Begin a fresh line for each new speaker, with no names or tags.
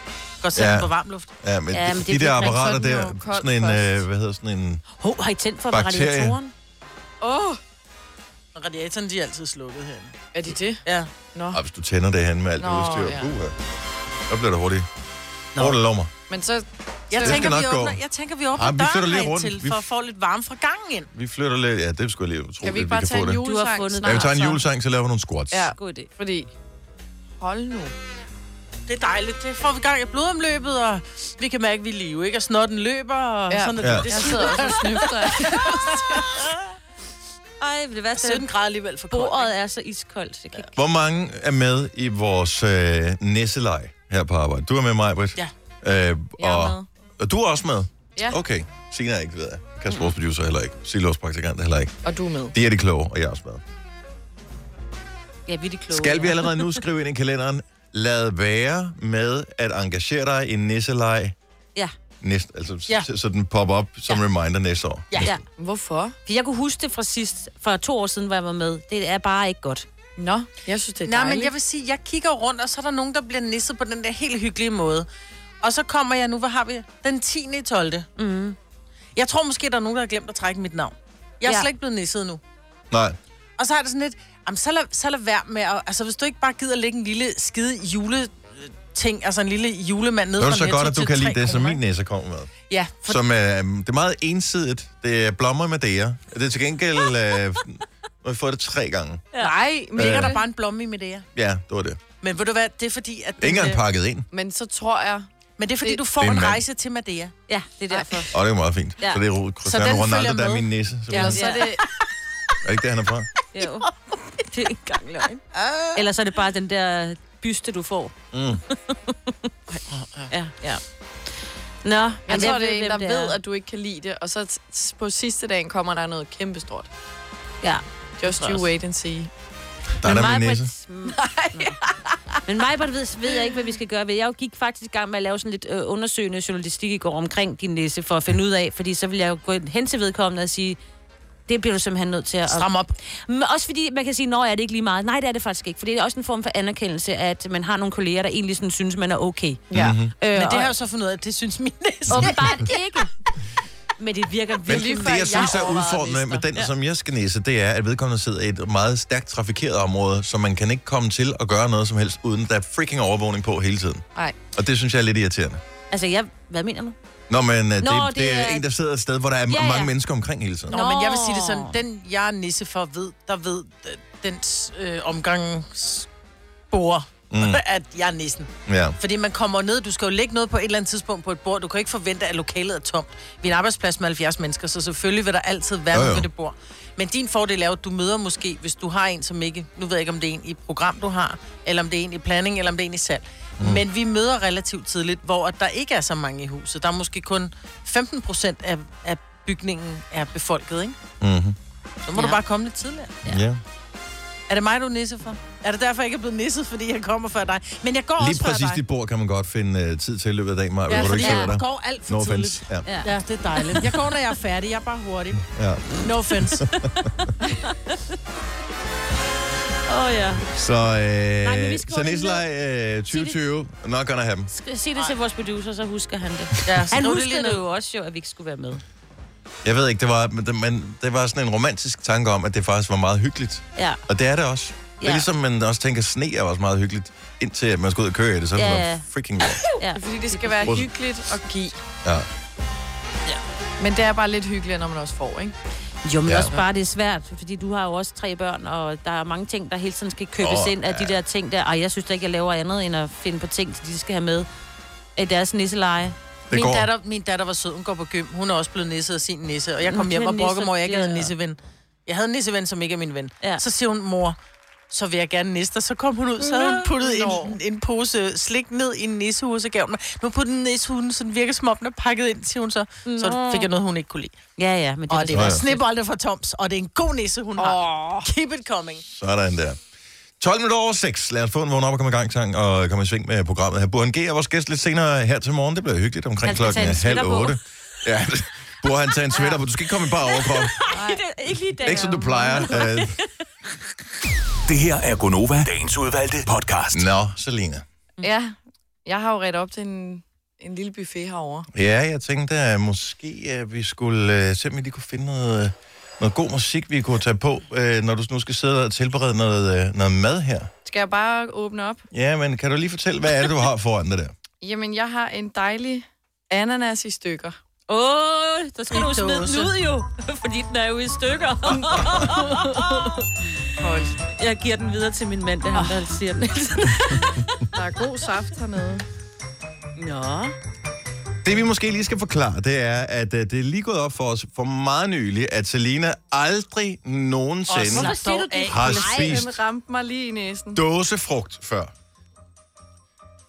Godt sætte
Ja.
den på varm luft.
Ja, men,
Ja,
ja,
men
men
det
de der
bliver ikke
apparater
sådan
der,
noget koldt
sådan en,
først.
øh, hvad hedder sådan en...
Ho, har I tændt for
Bakterie.
radiatoren?
Åh, oh,
Og radiatoren, de er altid slukket herinde.
er det det?
Ja.
Nå.
Ah, hvis du tænder det hen med alt det
Nå,
udstyr, ja.
ja.
uh, der bliver det hurtigt.
Nå.
Hurtigt lommer.
Men så...
Jeg
så-
tænker,
nok
vi
gå.
åbner, jeg tænker, vi åbner
Ej,
Ej,
vi
døren
flytter lige
herinde
rundt.
til,
Vi-
for at få lidt varme fra gangen ind.
Vi flytter lidt. Ja, det skulle jeg lige tro,
Kan vi
at
ikke bare tage en
det.
Du har
julesang
fundet
Ja, vi
snart?
tager en
så?
julesang, så laver vi nogle squats.
Ja.
God idé.
Fordi... Hold nu.
Det er dejligt. Det får vi gang i blodomløbet, og vi kan mærke, at vi er i live, ikke? Og snotten løber, og
Ja.
ja. sådan
Ja.
noget. Ja. Det
Jeg
er
sidder også og snøfter.
Ej, vil det være
17
sådan,
grader alligevel for koldt.
bordet er så iskoldt. Jeg kan ikke...
Hvor mange er med i vores øh, næsselej her på arbejde? Du er med mig, Britt?
Ja.
Øh,
Jeg er
og,
med.
og du er også med?
Ja.
Okay. Signe er ikke, ved jeg. Kasper, vores producer, heller ikke. Signe, vores praktikant, heller ikke.
Og du er med.
Det er de kloge, og jeg er også med.
Ja, vi er de kloge.
Skal vi allerede nu skrive ind i kalenderen, lad være med at engagere dig i nisselej
Ja.
næste, altså, ja.
Ja.
så, så den popper op som ja. reminder næste år.
Ja. ja.
Hvorfor?
For jeg kunne huske det fra sidst, for to år siden, hvor jeg var med. Det er bare ikke godt.
Nå, jeg synes, det er
Nej,
dejligt.
men jeg vil sige, jeg kigger rundt, og så er der nogen, der bliver nisset på den der helt hyggelige måde. Og så kommer jeg nu, hvad har vi? Den 10. i 12. Mm. Jeg tror måske, der er nogen, der har glemt at trække mit navn. Jeg er
Ja.
ja. slet ikke blevet nisset nu.
Nej,
Og så er det sådan lidt, jamen, så, lad, så lad være med, at, altså hvis du ikke bare gider lægge en lille skide jule ting, altså en lille julemand ned
det er
fra
det så
Netto
godt, at du
til
kan lide
tre
det, som
kroner,
min
ikke?
næse kommer med.
Ja, for
Som, øh, det er meget ensidigt. Det er blommer med dære. Det er til gengæld... Øh, må vi få det tre gange.
Nej, men,
ligger
Øh.
der bare en blomme i med det her.
Ja, det var det.
Men ved du hvad, det er fordi, at...
Ikke engang
øh,
pakket ind,
men så tror jeg...
Men det er fordi,
Det-
du får
Det er en
en
mand.
rejse til Madeira.
Ja, det er derfor.
og det er meget fint.
Ja.
Ja. Så det er Ro- Cristiano
den
Ronaldo,
følger
der er
med.
min næse. Ja.
Ja, så er det...
Er det ikke det, han er fra?
Jo. Det er ikke engang løgn. Eller så er det bare den der byste, du får. Mm. ja, ja. Nå, jeg,
Jeg tror, det er en, der ved, at du ikke kan lide det, og så t- s- på sidste dagen kommer der noget kæmpestort.
Ja.
Just
tror jeg
you
også.
wait and see.
Der er der min næse.
Nej. Men mig ved, ved jeg ikke, hvad vi skal gøre ved. Jeg gik faktisk i gang med at lave sådan lidt øh, undersøgende journalistik i går omkring din næse, for at finde ud af, fordi så ville jeg jo gå hen til vedkommende og sige, Det bliver du simpelthen nødt til at...
Stram op.
Men også fordi man kan sige, nå, er det ikke lige meget? Nej, det er det faktisk ikke, for det er også en form for anerkendelse, at man har nogle kolleger, der egentlig sådan synes, man er okay.
Ja.
Mhm.
Øh,
Men det har jeg
og-
jo så fundet ud af, at det synes min næse.
Åbenbart ikke. Men det virker
Men
virkelig...
lige
det,
før,
jeg
jeg
synes er
overvejede
udfordrende med den, som jeg skal næse, det er, at vedkommende sidder i et meget stærkt trafikeret område, så man kan ikke komme til at gøre noget som helst, uden der er freaking overvågning på hele tiden.
Nej.
Og det synes jeg er lidt irriterende.
Altså, jeg... Hvad mener du?
Nå, men Nå, det,
Nå,
det, det er en, der sidder et sted, hvor der er ja,
ja.
mange mennesker omkring hele tiden.
Nå, men jeg vil sige det sådan, den jeg er nisse for ved, der ved øh, dens øh, omgangsbord,
Mm.
mm. at jeg er nissen.
Ja.
Fordi man kommer ned, du skal jo lægge noget på et eller andet tidspunkt på et bord. Du kan ikke forvente, at lokalet er tomt. Vi er en arbejdsplads med 70 mennesker, så selvfølgelig vil der altid være
Jo,
nogen
jo.
ved det bord. Men din fordel er jo, at du møder måske, hvis du har en, som ikke... Nu ved jeg ikke, om det er en i program, du har, eller om det er en i planning, eller om det er en i salg. Mm. Men vi møder relativt tidligt, hvor der ikke er så mange i huset. Der er måske kun 15 procent af, af bygningen er befolket, ikke?
Mm-hmm.
Så
Ja.
må ja. du bare komme lidt tidligere.
Ja. ja.
Er det mig, du er nisse for? Er det derfor, jeg ikke er blevet nisset, fordi jeg kommer før dig? Men jeg går
Lige
også før
præcis
dig.
dit bord kan man godt finde uh, tid til i løbet af dagen, Maja, ja, hvor du ikke sidder
jeg
der.
går alt for
No
tidligt.
offense. Ja.
Ja.
Ja, det er dejligt. Jeg går, når jeg er færdig. Jeg er bare hurtig.
Ja.
No offense.
Åh, oh, ja.
Så, øh,
Nej, men vi
så
skriver det
Nislej øh, 2020, not gonna happen.
Sig det til vores producer, så husker han det.
Ja, så
Han
skriv det
huskede
lige
det
ned.
jo også jo, at vi ikke skulle være med.
Jeg ved ikke, det var, men det, men det var sådan en romantisk tanke om, at det faktisk var meget hyggeligt.
Ja.
Og det er det også. Det er
Ja.
ligesom, man også tænker, sne er også meget hyggeligt, indtil man skal ud og køre i det, så er det
Ja,
bare
ja.
freaking lort.
ja.
Fordi det skal være
Prøv-
hyggeligt at give.
Ja.
Men det er bare lidt hyggeligere, når man også får, ikke?
Jo, men
Ja.
ja. også bare, det er svært, fordi du har jo også tre børn, og der er mange ting, der hele tiden skal købes
Åh,
oh, ind af ja. de der ting der. Ej, jeg synes da ikke, jeg laver andet, end at finde på ting, de skal have med i deres nisseleje.
Det
Min
går.
datter, min datter var sød. Hun går på gym. Hun er også blevet nisset af sin nisse. Og jeg
Mm,
kom hjem
det er
og brokkede
nisser,
mig, at jeg ikke havde en
ja.
nisseven. Jeg havde en nisseven, som ikke er min ven.
Ja.
Så siger hun, mor, så vil jeg gerne niste. dig." Så kom hun ud, så havde hun puttet en, en pose slik ned i en nissehue, så gav hun mig. Nu puttede den nissehunden, så den virker som om, den er pakket ind, siger hun så. Så
Nå.
fik jeg noget, hun ikke kunne lide.
Ja, ja, men det,
Og det
Nå
var
ja.
snebolde fra Toms, og det er en god nisse, hun har. Keep it coming.
Sådan der. 12 minutter over 6. Lad os få en vågen op og komme i gang sang og komme i sving med programmet her. Burhan G er vores gæst lidt senere her til morgen. Det bliver hyggeligt omkring
Han skal
klokken
tage
halv
en sweater på.
otte. Ja, Burhan han tage en sweater på. Du skal ikke komme i bare overkrop.
ikke lige
Ikke som du plejer. Øh,
Det her er Gonova, dagens udvalgte podcast.
Nå, Selina.
Ja. Jeg har jo ret op til en, en lille buffet herovre.
Ja, jeg tænkte, at måske at vi skulle øh, se, om vi lige kunne finde noget, øh, noget god musik, vi kunne tage på, øh, når du nu skal sidde og tilberede noget, øh, noget mad her.
Skal jeg bare åbne op?
Ja, men kan du lige fortælle, hvad er det, du har foran dig der?
Jamen, jeg har en dejlig ananas i stykker.
Åh, oh, der skal du jo smide den
dåse.
ud jo, fordi den er jo i stykker.
Hold,
Jeg giver den videre til min mand, det er ham, der siger den.
der er god saft hernede.
Nå.
Det vi måske lige skal forklare, det er, at øh, det er lige gået op for os for meget nylig, at Selina aldrig nogensinde
Hvorfor siger du det?
af.
har spist
Den ramte mig lige i næsen.
dåsefrugt før.